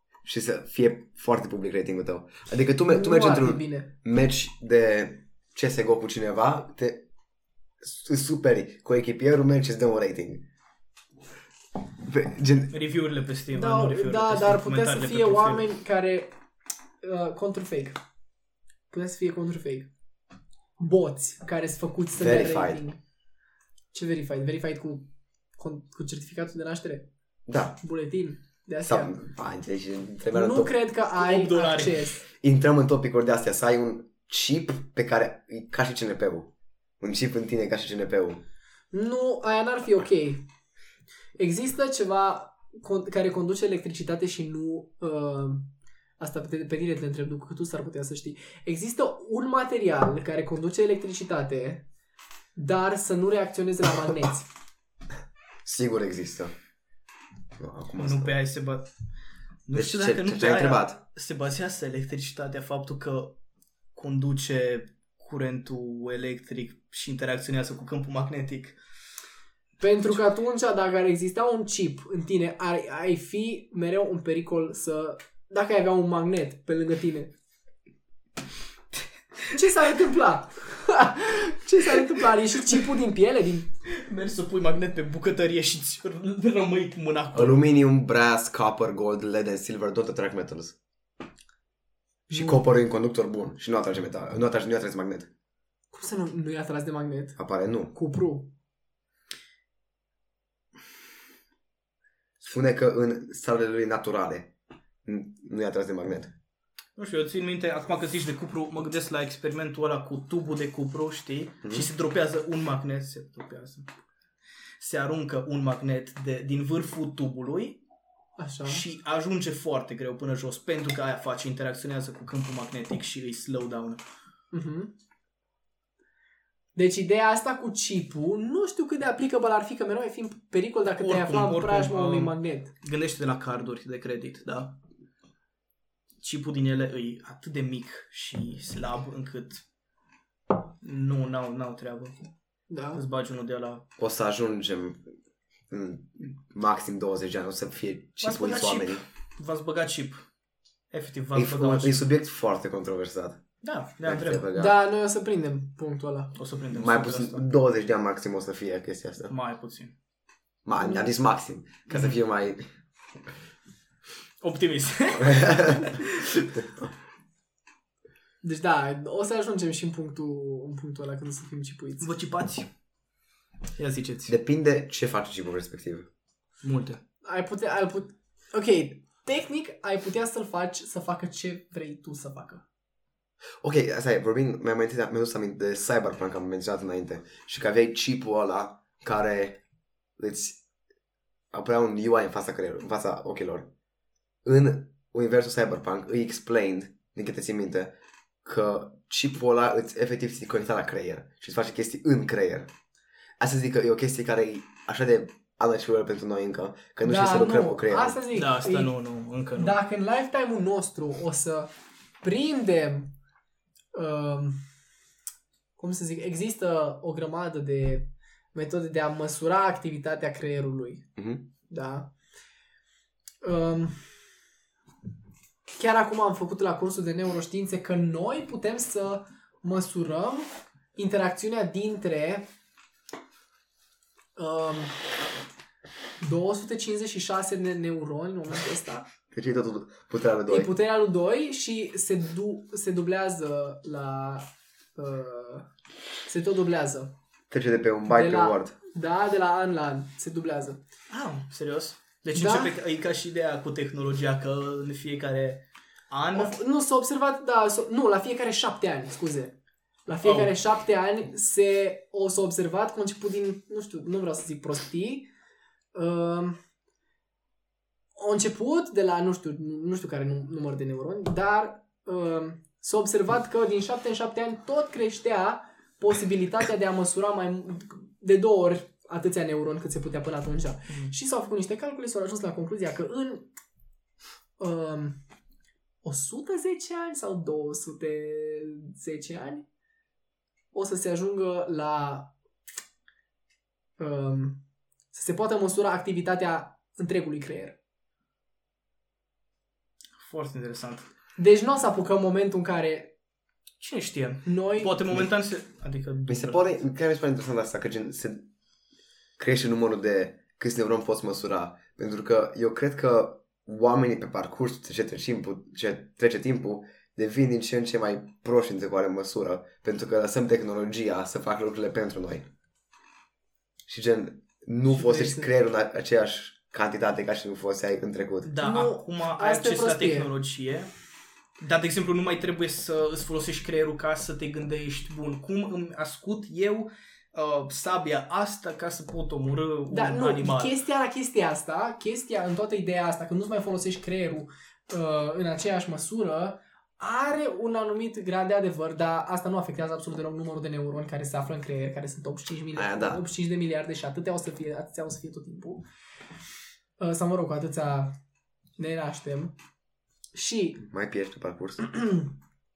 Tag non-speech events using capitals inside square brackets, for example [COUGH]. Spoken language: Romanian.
și să fie foarte public ratingul tău. Adică tu, mer- să- tu mergi Nu ar fi într-un bine. meci de CSGO cu cineva, te îți superi cu echipierul, mergi și îți dă un rating. Pe, gen, Review-urile pe Steam, nu Da, review-urile pe da Steam, dar putea să comentariile pe fie profil. oameni care uh, contrafake. Putea să fie contrafake. Boți care sunt făcuți să dea Verified. rating. Ce verified? Verified cu, con- cu certificatul de naștere? da. Buletin? De astea? Sau, ba, înțelegi, întrebarea în Nu top. cred că ai 8 dolari. acces. Intrăm în topicuri de astea, să ai un chip pe care, e ca și CNP-ul. Un chip în tine ca și CNP-ul. Nu, aia n-ar fi ok. Există ceva con- care conduce electricitate și nu... Uh, asta pe, pe tine te întreb, că tu s-ar putea să știi. Există un material care conduce electricitate, dar să nu reacționeze la magneți. Sigur există. Nu, acum asta. Nu pe aia se ba... Nu Deci știu ce- dacă ce- nu ce pe ai aia întrebat? se bazează electricitatea, faptul că conduce curentul electric și interacționează cu câmpul magnetic. Pentru că atunci, dacă ar exista un chip în tine, ar, ai fi mereu un pericol să... Dacă ai avea un magnet pe lângă tine. Ce s-ar întâmpla? [LAUGHS] Ce s-ar întâmpla? Ar ieși chipul din piele, din Mergi să pui magnet pe bucătărie și îți r- [LAUGHS] rămâi cu mâna acolo. Aluminium, brass, copper, gold, lead and silver, tot attract metals. Și Nu. copperul e un conductor bun și nu atrage metal, nu atrage, nu atrage magnet. Cum să nu, nu-i atras de magnet? Apare nu. Cupru. Spune că în stările lui naturale n- nu e atras de magnet. Nu știu, eu țin minte, acum că zici de cupru, mă gândesc la experimentul ăla cu tubul de cupru, știi? Mhm. Și se dropează un magnet, se dropează. Se aruncă un magnet de, din vârful tubului Așa. și ajunge foarte greu până jos, pentru că aia face, interacționează cu câmpul magnetic și îi slow down. Mhm. Deci ideea asta cu chipul, nu știu cât de aplicabil ar fi, că mereu ai fi în pericol dacă te-ai Oricum, afla în oricum, preajma um, unui magnet. Gândește-te la carduri de credit, da? Chipul din ele e atât de mic și slab încât nu, n-au, n-au treabă. Da? Îți bagi unul de la... O să ajungem în maxim 20 de ani, o să fie băgat cipuiți chip. oamenii. V-ați băgat chip. Efectiv, v-ați E, băgat un un- e chip. subiect foarte controversat. Da, de întreb. Trebuie. Da, noi o să prindem punctul ăla. O să prindem Mai subiectul puțin, 20 de ani maxim o să fie chestia ăsta. asta. Mai puțin. Ma, mi-am zis maxim, ca să fie mai... [LAUGHS] Optimist. Deci da, o să ajungem și în punctul, în punctul ăla când o să fim chipuiți. Vă cipați? Ia ziceți. Depinde ce face chipul respectiv. Multe. Ai putea, ai put... Ok, tehnic ai putea să-l faci să facă ce vrei tu să facă. Ok, asta e, vorbim, mi-am mai mi-am dus aminte de Cyberpunk, am menționat înainte, și că aveai chipul ăla care îți apărea un UI în fața, creierului, în fața ochilor. În universul Cyberpunk îi explained, din câte țin minte, că chipul ăla îți efectiv se conecta la creier și îți face chestii în creier. Asta zic că e o chestie care e așa de unnatural pentru noi încă, că nu știm să lucrăm cu creierul. Da, Asta zic. Da, asta e- nu, nu, încă nu. Dacă în lifetime-ul nostru o să prindem um, cum să zic, există o grămadă de metode de a măsura activitatea creierului. Mhm. Da? Um, chiar acum am făcut la cursul de neuroștiințe că noi putem să măsurăm interacțiunea dintre um, 256 de neuroni în momentul ăsta Deci e totul puterea lui E 2. puterea lui 2 și se, du- se dublează la... Uh, se tot dublează. Trece de pe un byte De pe la- un word. Da, de la an la an se dublează. Ah, serios? Deci Da. da. începe, ca- e ca și ideea cu tehnologia, că în fiecare an... Of, nu, s-a observat, da, s-a, nu, la fiecare șapte ani, scuze. La fiecare oh. Oh. șapte ani se, o s-a observat că a început din, nu știu, nu vreau să zic prostii, um, au început de la, nu știu, nu știu care num- număr de neuroni, dar um, s-a observat că din șapte în șapte ani tot creștea posibilitatea de a măsura mai de două ori atâția neuroni cât se putea până atunci. Mhm. Și s-au făcut niște calcule și s-au ajuns la concluzia că în um, 110 ani sau 210 ani o să se ajungă la um, să se poată măsura activitatea întregului creier. Foarte interesant. Deci nu o să apucăm momentul în care Cine știe? noi... Poate momentan se... Adică... Mi se pare, chiar mi se pare interesant asta, că gen, se crește numărul de câți neuroni poți măsura. Pentru că eu cred că oamenii pe parcurs, ce trece timpul, ce trece timpul devin din ce în ce mai proști în oare măsură, pentru că lăsăm tehnologia să facă lucrurile pentru noi. Și gen, nu Și folosești vrei să- creierul în a- aceeași cantitate ca și nu foloseai în trecut. Da, Nu, nu, acum ai asta e acces la prostie. tehnologie. Dar, de exemplu, nu mai trebuie să îți folosești creierul ca să te gândești, bun, cum îmi ascut eu uh, sabia asta ca să pot omorâ Da, un nu, animal. chestia la chestia asta, chestia în toată ideea asta, că nu-ți mai folosești creierul uh, în aceeași măsură, are un anumit grad de adevăr, dar asta nu afectează absolut deloc numărul de neuroni care se află în creier, care sunt 85, miliarde, Aia da. 85 de miliarde și atâtea o să fie, atâția o să fie tot timpul. Uh, sau mă rog, cu atâția ne naștem. Și Mai pierzi pe parcurs. Uh,